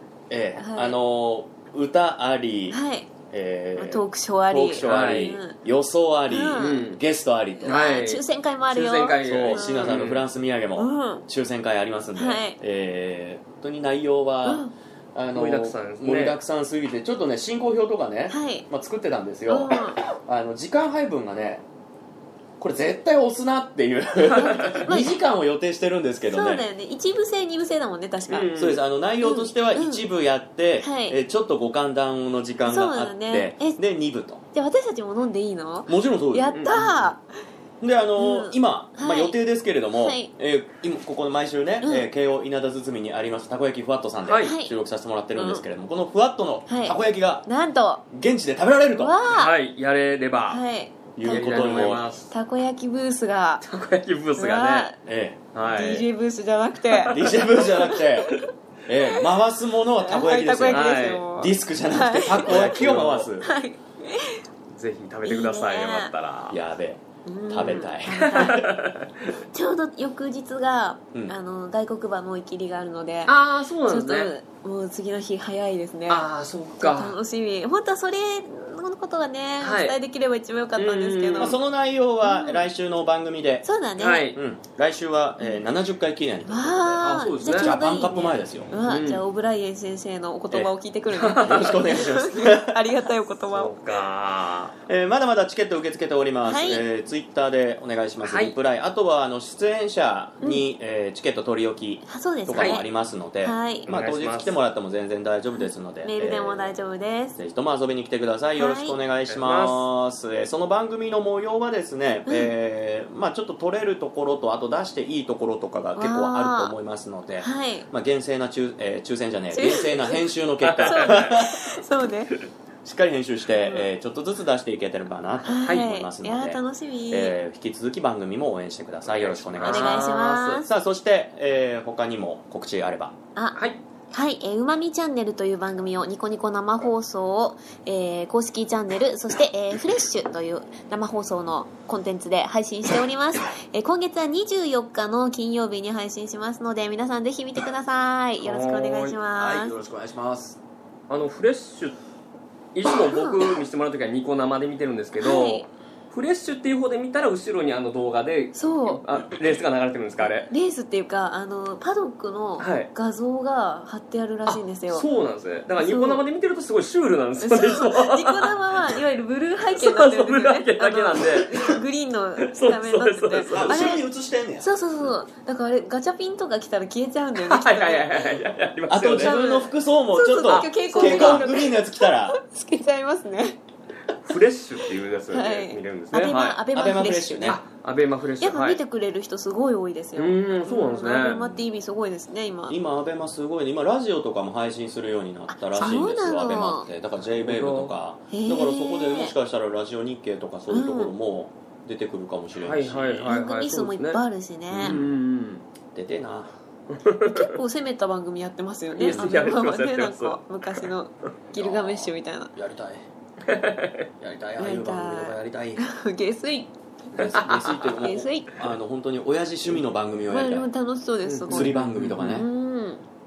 えーはいあのー歌ありう、はいえートートーククショーありショーあり、うん予想あり、うんうんゲストありと、うそわはい抽選会もあるよ抽選会ううん椎名さんのフランス土産も、うん抽選会ありますんで、はいえー本当に内容は、うんあの盛りだくさんですね盛りだくさんすぎてちょっとね進行表とかね、はいまあ、作ってたんですうよん、あの時間配分がねこれ絶対押すなっていう ま2あ時間を予定してるんですけそどうだねよね一部制二部制だもんね確かうんそうですあの内容としてはうん一部やって、うんはいえーちょっとご歓談の時間があって、そうだねえで2部とじゃあ私たちも飲んでいいのもちろんそうですやよったーであのーうん今、まはあ、い予定ですけれども、はいえー今ここの毎週ね、うんえー慶応稲田堤にありますたこ焼きふわっとさんではい収録させてもらってるんですけれども、このふわっとのはいたこ焼きがなんと現地で食べられるとわあ はいやれれば、はいいうこやりたととに思いも、ますたこ焼きブースがたこ焼きブースがねえはい DJ ブースじゃなくてえ DJ ブースじゃなくて、ええ回すものはたこ焼きですよ、はいたこデ焼きですよィスクじゃなくてたこ焼きを回すはいぜひ食べてくださいいいねよかったらやべえうん食べたい食べたいちょうど翌日が、うんあの大黒馬もう行きりがあるのでああそうちょっともう次の日早いですねああそっか楽しみ本当はそれのことがね、はいお伝えできれば一番良かったんですけうんど、まあ、その内容は来週の番組で、そうだね、はいうん、来週は、えー70回記念ということでわああそうですねジャパンカップ前ですようわうんじゃあオブライエン先生のお言葉を聞いてくるねよろしくお願いしますありがたいお言葉そをっかえーまだまだチケット受け付けております、はいえーツイッターでお願いします、はいリプライあとはあの出演者に、えーチケット取り置あそうきですとねかもありますので、はいまあ、お当願いし日ます来てもらっても全然大丈夫ですのでメールでも大夫丈夫です、ぜひとも遊びに来てください。よろしくお願いします。えーその番組の模様はですね、えーまあちょっと取れるところと、あと出していいところとかが結構あると思いますので、はいまあ厳正な抽、えー抽選じゃねえ、抽厳正な編集の結 そ果、うねそうねしっかり編集して、えーちょっとずつ出していけてればなとは思い、いますのいで。やー楽しみ、えー引き続き番組も応援してくださいよろしくお願いしおま願いしますすさあそして、えー他にも告知あればあはいはい、えーうまみチャンネルという番組をニコニコ生放送を、えー公式チャンネル、そして、えーフレッシュという生放送のコンテンツで配信しております。えー今月は24日の金曜日に配信しますので、皆さんぜひ見てください。よろしくお願いしはまいすよ。ろしくお願いしますあのフレッシュいつも僕見せてもらう時はニコ生で見てるんですけど、はいフレッシュっていう方で見たら後ろにあの動画でそうあレースが流れてるんですかあれレースっていうかあのパドックのはい画像が貼ってあるらしいんですよ、あそうなんですねだからニコ生で見てるとすごいシュールなんですよねいつもニコ生はいわゆるブルー背景そになうってるそうんですブルよーねケだけなんであのグリーンのそう画面になってそうそうてそうああ後ろにれ映してんねやそうそうそうだからあれガチャピンとか来たら消えちゃうんだよねきっとはねいはいはいはいはいやりまあすよとね自分の服装もちょっとそうそう蛍光蛍光グリーンのやつ着たら消えちゃいますねフレッシュっていうやつではい見れるんですアね。ベマはアい。ベマフレッシュねアベマフレッシュねアベマフレッシュ。やっぱはい見てくれる人すごい多いですよ、うーんそうなんですねアベマ TV すごいですね今今アベマすごいね今ラジオとかも配信するようになったらしいんですあそようなのアベマってだから j w a v e とかへーだからそこでもしかしたらラジオ日経とかそういうところも出てくるかもしれないし、はいはいはい番組数もいっぱいあるしねそうですうんねうん出てな結構攻めた番組やってますよいねやあのやってます今までやってなんますか昔のギルガメッシュみたいな やりたいやりたいああいう番組とかやりたい下水下水っていうかもう下水あの本当に親父趣味の番組をまやりあでたいも楽しそうですすご釣いり番組とかうね、ん